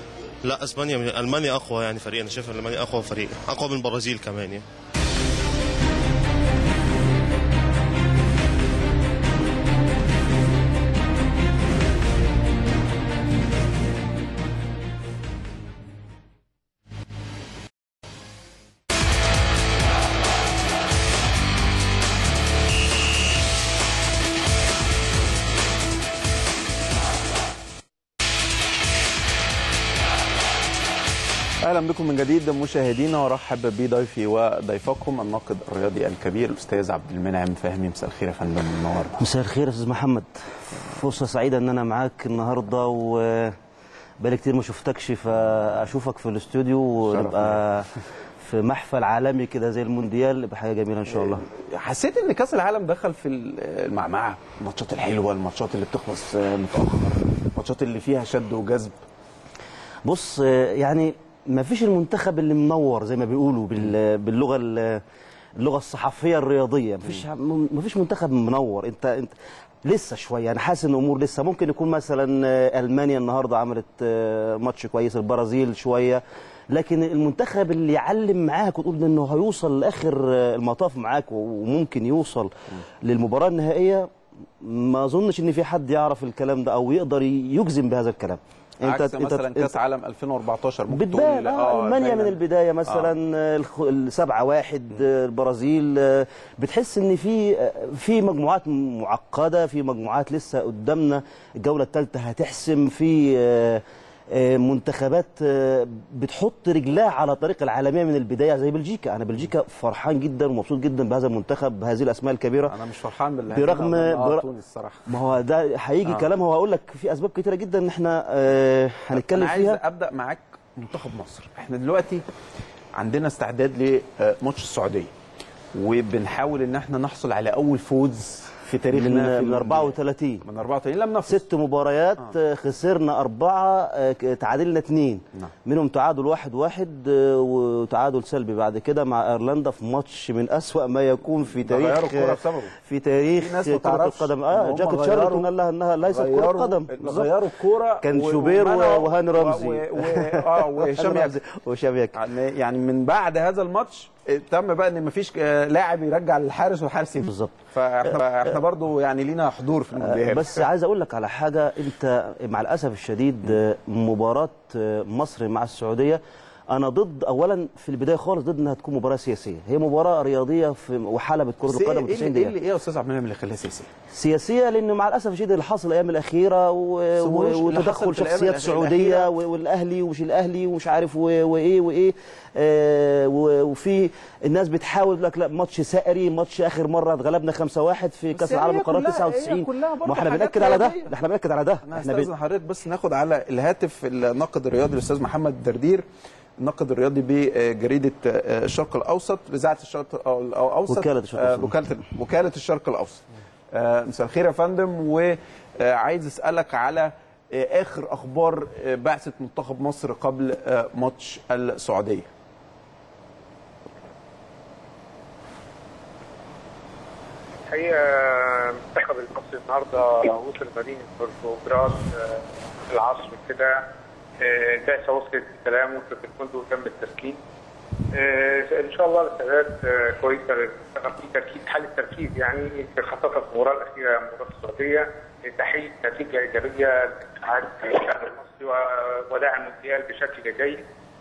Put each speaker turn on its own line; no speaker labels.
لا إسبانيا ألمانيا أقوى يعني فريق. أنا شايف ألمانيا أقوى فريق أقوى من البرازيل كمان يعني.
بكم من جديد مشاهدينا وارحب بضيفي وضيفكم الناقد الرياضي الكبير الأستاذ عبد المنعم فهمي. مساء الخير يا فندم. منور
مساء الخير يا أستاذ محمد. فرصة سعيدة إن أنا معاك النهارده وبقالي كتير ما شفتكش فأشوفك في الاستوديو ونبقى في محفل عالمي كده زي المونديال. يبقى حاجة جميلة إن شاء الله.
حسيت إن كأس العالم دخل في المعمعة. الماتشات الحلوة الماتشات اللي بتخلص متأخر. الماتشات اللي فيها شد وجذب.
بص يعني ما فيش المنتخب اللي منور زي ما بيقولوا بال- باللغة ال- اللغة الصحفية الرياضية. ما فيش ما فيش منتخب منور. انت انت لسه شوية أنا حاسس ان الأمور لسه ممكن يكون مثلا ألمانيا النهارده عملت ماتش كويس البرازيل شوية. لكن المنتخب اللي يعلم معاك وتقول إنه هيوصل لآخر المطاف معاك وممكن يوصل للمباراة النهائية ما أظنش إن في حد يعرف الكلام ده أو يقدر يجزم بهذا الكلام.
عكس مثلا كأس عالم 2014 ممكن
بتبان آه ألمانيا
باينة.
من البداية مثلا آه. السبعة واحد آه، البرازيل آه، بتحس إن في آه، في مجموعات معقدة في مجموعات لسه قدامنا الجولة الثالثه هتحسم في آه، آه، منتخبات آه، بتحط رجلها على طريق العالمية من البداية زي بلجيكا. أنا بلجيكا فرحان جدا ومبسوط جدا بهذا المنتخب بهذه الأسماء الكبيرة.
أنا مش فرحان بالله
برغم بر...
تونس الصراحة.
ما هو ده هيجي
آه.
كلام. هو هقول لك في أسباب كتيرة جدا إن إحنا آه هنتكلم
أنا عايز
فيها.
أبدأ معاك منتخب مصر. إحنا دلوقتي عندنا استعداد لماتش السعودية وبنحاول إن إحنا نحصل على أول فوز في تاريخنا
من, من
ال-
34
من 34 لم نفوز
ست مباريات آه. خسرنا أربعة آه، تعادلنا اثنين
نعم.
منهم تعادل واحد واحد آه، وتعادل سلبي بعد كده مع أيرلندا في ماتش من أسوأ ما يكون في تاريخ. في تاريخ كرة القدم.
آه
جاكيت
غيروا-
شارلتون قال لها إنها ليست كرة قدم.
غيروا الكوره
كان
و-
شوبير وهاني رمزي.
و- و- آه وهشام يعني يعني من بعد هذا الماتش تم بقى إن مفيش آه، لاعب يرجع للحارس والحارس.
بالظبط
فإحنا إحنا برضو يعني لينا حضور في المونديال
بس عايز أقول لك على حاجة أنت مع الأسف الشديد آه، مباراة آه، مصر مع السعودية أنا ضد اولا في البداية خالص ضد إنها تكون مباراة سياسية هي مباراة رياضية في وحلبة
كرة
القدم
إيه
90
اللي-
إيه
دقيقة إيه يا أستاذ عبد المنعم اللي خلاها سياسية؟
سياسية لأن مع الأسف الشديد اللي حصل
الأيام الأخيرة
وتدخل شخصيات سعودية. والأهلي ومش الأهلي ومش عارف و... وإيه وإيه آه و... وفي الناس بتحاول لك لا ماتش سائري ماتش آخر مرة اتغلبنا 5-1 في
كأس
العالم للقارات
كلها- هي
99
كلها برضه
ما
إحنا
بنأكد على ده. إحنا بنأكد على ده إحنا
هستاذن حضرتك بس ناخد على الهاتف الناقد الرياضي الأستاذ محمد دردير الناقد الرياضي بجريدة الشرق الأوسط اذاعه الشرق الاوسط
وكالة الشرق
آه،
الأوسط.
وكالة وكالة الشرق الأوسط. آه، مساء الخير يا فندم وعايز أسألك على آه، آخر أخبار آه، بعثه منتخب مصر قبل آه، ماتش السعودية.
الحقيقة المنتخب المصري النهارده وصل مدينه بورتوغراد آه، العصر كده. آه، البعثه وصلت بسلام وصلت الفندق تم التسليم آه، إن شاء الله الاستعدادات آه، كويسه في تركيز حاله تركيز يعني في خاصه المباراة الأخيرة مباراه السعودية لتحقيق نتيجه ايجابيه لاتحاد الشعب المصري و- ودعم المونديال بشكل جيد.